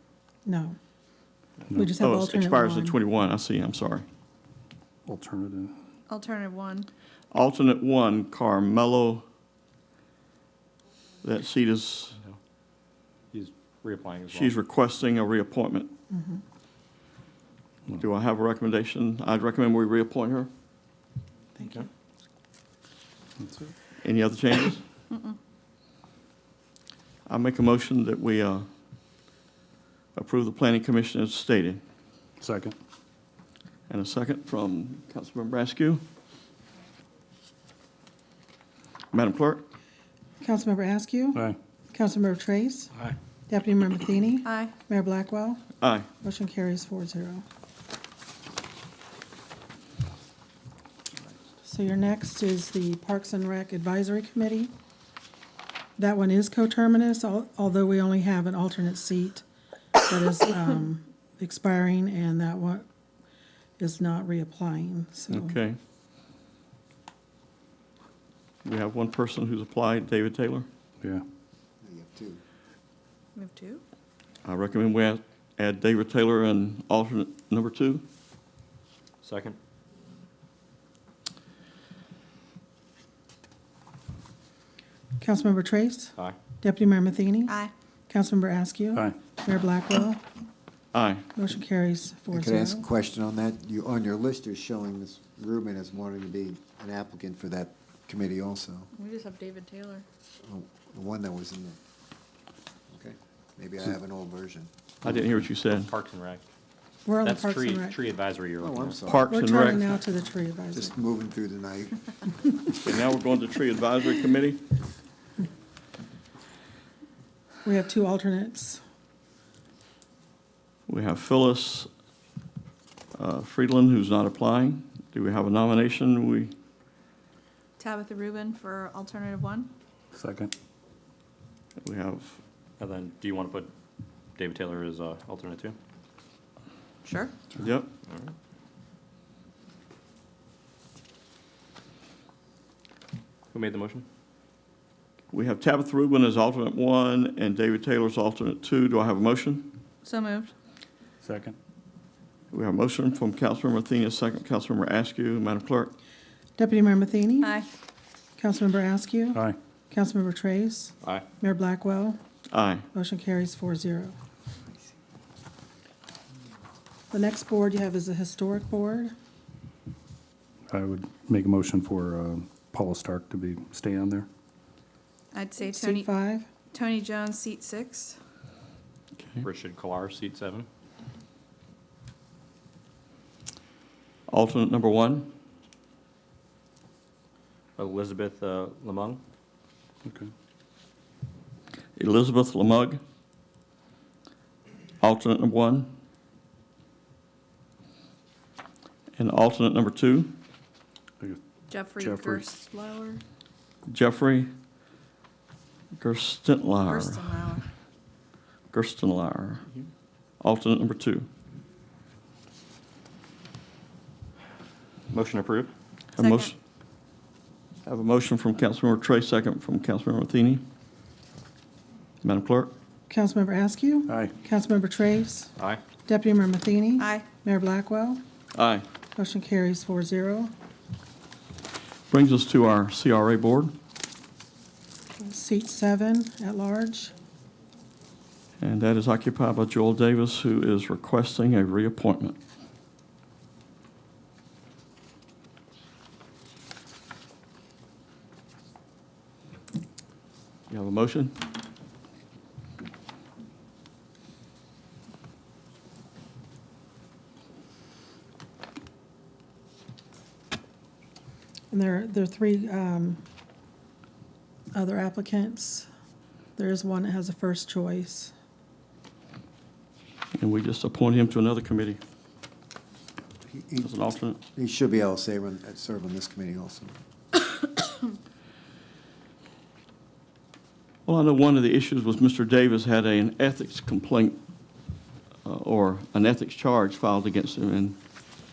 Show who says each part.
Speaker 1: No. We just have
Speaker 2: Oh, it
Speaker 1: alternate
Speaker 2: Expires at
Speaker 1: one.
Speaker 2: 21, I see, I'm sorry.
Speaker 3: Alternative.
Speaker 4: Alternative one.
Speaker 2: Alternate one, Carmelo. That seat is,
Speaker 5: He's reapplying as well.
Speaker 2: she's requesting a reappointment. Do I have a recommendation? I'd recommend we reappoint her.
Speaker 1: Thank you.
Speaker 3: That's it.
Speaker 2: Any other changes? I make a motion that we uh, approve the planning commission as stated.
Speaker 3: Second.
Speaker 2: And a second from Councilmember Askew. Madam Clerk?
Speaker 1: Councilmember Askew.
Speaker 3: Aye.
Speaker 1: Councilmember Trace.
Speaker 3: Aye.
Speaker 1: Deputy Mayor Matheny.
Speaker 4: Aye.
Speaker 1: Mayor Blackwell.
Speaker 2: Aye.
Speaker 1: Motion carries four zero. So your next is the Parks and Rec Advisory Committee. That one is coterminous, al- although we only have an alternate seat that is um, expiring, and that one is not reapplying, so.
Speaker 2: Okay. We have one person who's applied, David Taylor.
Speaker 3: Yeah.
Speaker 6: You have two.
Speaker 4: We have two.
Speaker 2: I recommend we add- add David Taylor and alternate number two.
Speaker 5: Second?
Speaker 1: Councilmember Trace,
Speaker 5: Aye.
Speaker 1: Deputy Mayor Matheny,
Speaker 4: Aye.
Speaker 1: Councilmember Askew.
Speaker 3: Aye.
Speaker 1: Mayor Blackwell,
Speaker 2: Aye.
Speaker 1: motion carries four
Speaker 6: Could I ask a
Speaker 1: zero.
Speaker 6: question on that? You, on your list, you're showing Ms. Rubin as wanting to be an applicant for that committee also,
Speaker 4: We just have David Taylor.
Speaker 6: Oh, the one that was in the, okay? Maybe I have an old version.
Speaker 2: I didn't hear what you said.
Speaker 5: Parks and Rec.
Speaker 1: We're on the
Speaker 5: That's
Speaker 1: Parks
Speaker 5: tree,
Speaker 1: and Rec.
Speaker 5: tree advisory you're
Speaker 6: Oh,
Speaker 5: looking
Speaker 6: I'm
Speaker 5: at.
Speaker 6: sorry.
Speaker 2: Parks
Speaker 1: We're
Speaker 2: and
Speaker 1: turning
Speaker 2: Rec.
Speaker 1: now to the tree advisory.
Speaker 6: Just moving through the night.
Speaker 2: And now we're going to Tree Advisory Committee.
Speaker 1: We have two alternates.
Speaker 2: We have Phyllis uh, Friedland, who's not applying. Do we have a nomination? We,
Speaker 4: Tabitha Rubin for alternative one.
Speaker 3: Second.
Speaker 2: we have,
Speaker 5: And then, do you want to put David Taylor as uh, alternate two?
Speaker 4: Sure.
Speaker 2: yep.
Speaker 5: Who made the motion?
Speaker 2: We have Tabitha Rubin as alternate one and David Taylor as alternate two. Do I have a motion?
Speaker 4: So moved.
Speaker 3: Second.
Speaker 2: We have a motion from Councilmember Athena, second Councilmember Askew. Madam Clerk?
Speaker 1: Deputy Mayor Matheny.
Speaker 4: Aye.
Speaker 1: Councilmember Askew.
Speaker 3: Aye.
Speaker 1: Councilmember Trace.
Speaker 5: Aye.
Speaker 1: Mayor Blackwell.
Speaker 2: Aye.
Speaker 1: Motion carries four zero. The next board you have is the Historic Board.
Speaker 3: I would make a motion for um, Paula Stark to be, stay on there.
Speaker 4: I'd say
Speaker 1: Seat
Speaker 4: Tony,
Speaker 1: five.
Speaker 4: Tony Jones, seat six.
Speaker 2: Okay.
Speaker 5: Richard Kolar, seat seven.
Speaker 2: Alternate number one?
Speaker 5: Elizabeth uh, Lemong,
Speaker 3: Okay.
Speaker 2: Elizabeth Lamug. Alternate number one. And alternate number two,
Speaker 4: Jeffrey
Speaker 3: Jeffrey.
Speaker 4: Gerstlauer.
Speaker 2: Jeffrey Gerstenlauer.
Speaker 4: Gerstenlauer.
Speaker 2: Gerstenlauer. Alternate number two.
Speaker 5: motion approved.
Speaker 2: Have a motion-
Speaker 4: Second.
Speaker 2: Have a motion from Councilmember Trey, second from Councilmember Matheny. Madam Clerk?
Speaker 1: Councilmember Askew.
Speaker 3: Aye.
Speaker 1: Councilmember Trace.
Speaker 5: Aye.
Speaker 1: Deputy Mayor Matheny.
Speaker 4: Aye.
Speaker 1: Mayor Blackwell.
Speaker 2: Aye.
Speaker 1: Motion carries four zero.
Speaker 2: Brings us to our CRA Board,
Speaker 1: Seat seven, at large.
Speaker 2: and that is occupied by Joel Davis, who is requesting a reappointment. You have a motion?
Speaker 1: And there, there are three um, other applicants. There is one that has a first choice.
Speaker 2: And we just appoint him to another committee
Speaker 6: He- he-
Speaker 2: as an alternate.
Speaker 6: He should be able to serve on, serve on this committee also.
Speaker 2: Well, I know one of the issues was Mr. Davis had an ethics complaint uh, or an ethics charge filed against him, and